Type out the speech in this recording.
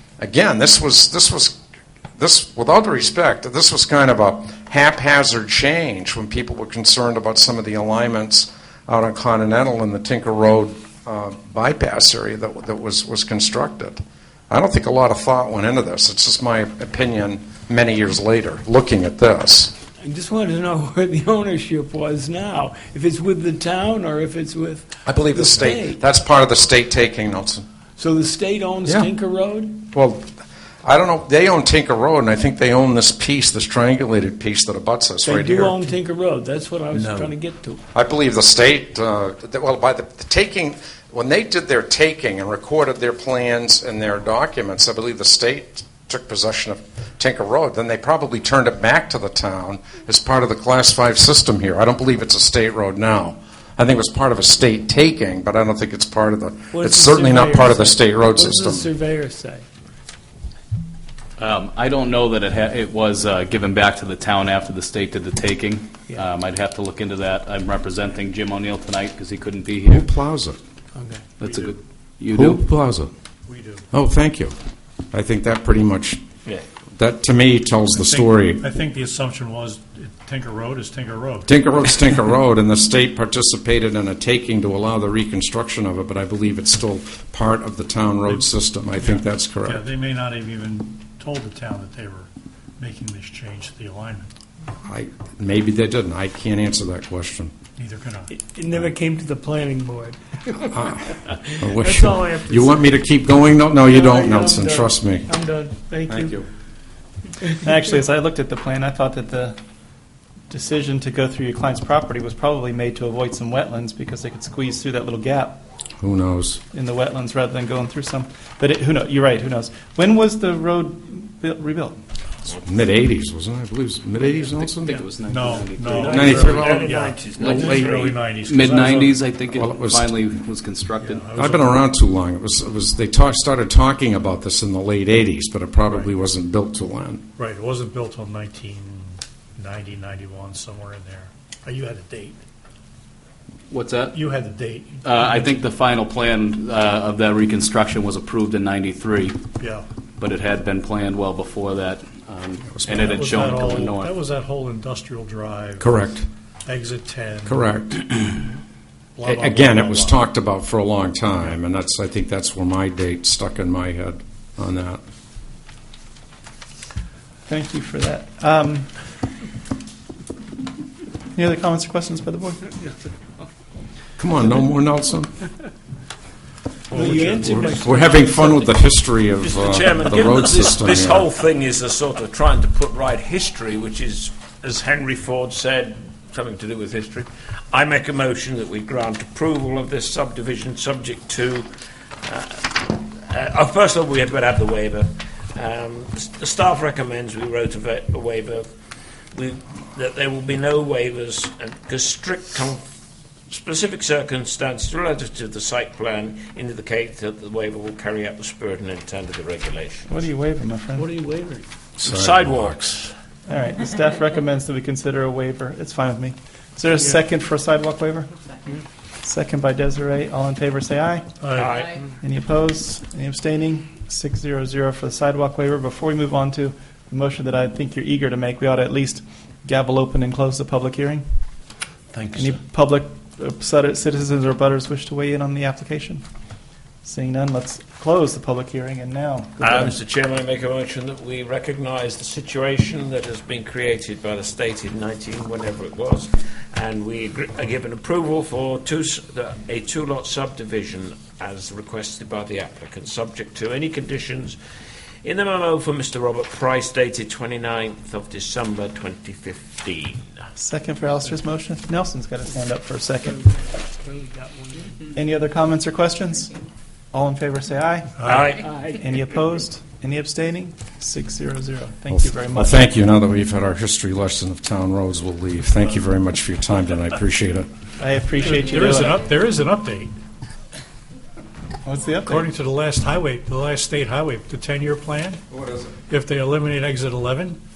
again, this was, this was, this, with all due respect, this was kind of a haphazard change when people were concerned about some of the alignments out on Continental and the Tinker Road uh, bypass area that, that was, was constructed. I don't think a lot of thought went into this. It's just my opinion many years later, looking at this. I just wanted to know where the ownership was now, if it's with the town or if it's with, I believe the The state, state. that's part of the state taking, Nelson. so the state owns Yeah. Tinker Road? Well, I don't know, they own Tinker Road, and I think they own this piece, this triangulated piece that abuts us They right do here. own Tinker Road, that's what I was trying to get to. I believe the state, uh, that- well, by the the taking, when they did their taking and recorded their plans and their documents, I believe the state took possession of Tinker Road, then they probably turned it back to the town as part of the Class 5 system here. I don't believe it's a state road now. I think it was part of a state taking, but I don't think it's part of the, What does it's the certainly not surveyor part of the say? state road What system. does the surveyor say? Um, I don't know that it ha, it was uh, given back to the town after the state did the taking. Yeah. Um, I'd have to look into that. I'm representing Jim O'Neill tonight because he couldn't be here. Plaza. Okay. That's a good, you Who do? Plaza? We do. Oh, thank you. I think that pretty much, Yeah. that to me tells the story. I think the assumption was Tinker Road is Tinker Road. Tinker Road's Tinker Road, and the state participated in a taking to allow the reconstruction of it, but I believe it's still part of the town road system. I think that's Yeah, correct. they may not have even told the town that they were making this change to the alignment. I, maybe they didn't. I can't answer that question. Neither can I. It it never came to the planning board. I wish- That's all I have to You say. want me to keep going? No, no, you No, don't, I'm Nelson, done. trust me. I'm done, thank you. Actually, as I looked at the plan, I thought that the decision to go through your client's property was probably made to avoid some wetlands because they could squeeze through that little gap Who knows? in the wetlands rather than going through some. But it, who knows? You're right. Who knows? When was the road built, rebuilt? Mid-eighties, wasn't it? I believe it's mid-eighties, I Nelson? think it was No, 1993. no. Ninety-three. Early- yeah, Late- Early nineties. Mid-90s, I think Well, it it was- finally was constructed. I've been around too long. It was, it was, they talk, started talking about this in the late eighties, but it probably wasn't built till then. Right, it wasn't built till 1990, 91, somewhere in there. Uh, You had a date. What's that? You had the date. Uh, I think the final plan uh, of that reconstruction was approved in 93, Yeah. but it had been planned well before that, um, and it That had was shown that to the whole- north. That was that whole industrial drive. Correct, Exit 10. correct. blah, blah, blah, Again, it blah, was blah. talked about for a long time, and that's, I think that's where my date stuck in my head on that. Thank you for that. Um, any other comments or questions by the board? Come on, no more Nelson? Well, you answered my We're having fun with the history of Mr. uh, Chairman, the given road that this, system this here. whole thing is a sort of trying to put right history, which is, as Henry Ford said, something to do with history, I make a motion that we grant approval of this subdivision subject to, uh, uh, oh, first of all, we had to have the waiver. Um, s- the staff recommends we wrote a, va- a waiver, we, that there will be no waivers, and because strict conf- specific circumstances relative to the site plan indicate that the waiver will carry out the spirit and intent of the regulation. What are you waving, my friend? What are you wavering? Sidewalks. All right, the staff recommends that we consider a waiver. It's fine with me. Is there a second for a sidewalk waiver? Second by Desiree. All in favor, say aye. Aye. Any opposed? Any abstaining? Six zero zero for the sidewalk waiver. Before we move on to the motion that I think you're eager to make, we ought to at least gavel open and close the public hearing. Thank Any public uh, citi- citizens or butters wish to weigh in on the application? Seeing none, let's close the public hearing and now. go Uh, ahead. Mr. Chairman, I make a motion that we recognise the situation that has been created by the state in 19, whenever it was, and we agree- are given approval for two, s- the- a two-lot subdivision as requested by the applicant, subject to any conditions in the memo from Mr. Robert Price dated 29th of December 2015. Second for Alistair's motion. Nelson's got to stand up for a second. Any other comments or questions? All in favor, say aye. Aye. Any opposed? Any abstaining? Six zero zero. Thank you very Well, much. thank you. Now that we've had our history lesson of town roads, we'll leave. Thank you very much for your time tonight. I appreciate it. I appreciate you There is doing an it. up, there is an update. What's the update? According to the last highway, the last state highway, the 10-year plan, What is it? if they eliminate exit 11,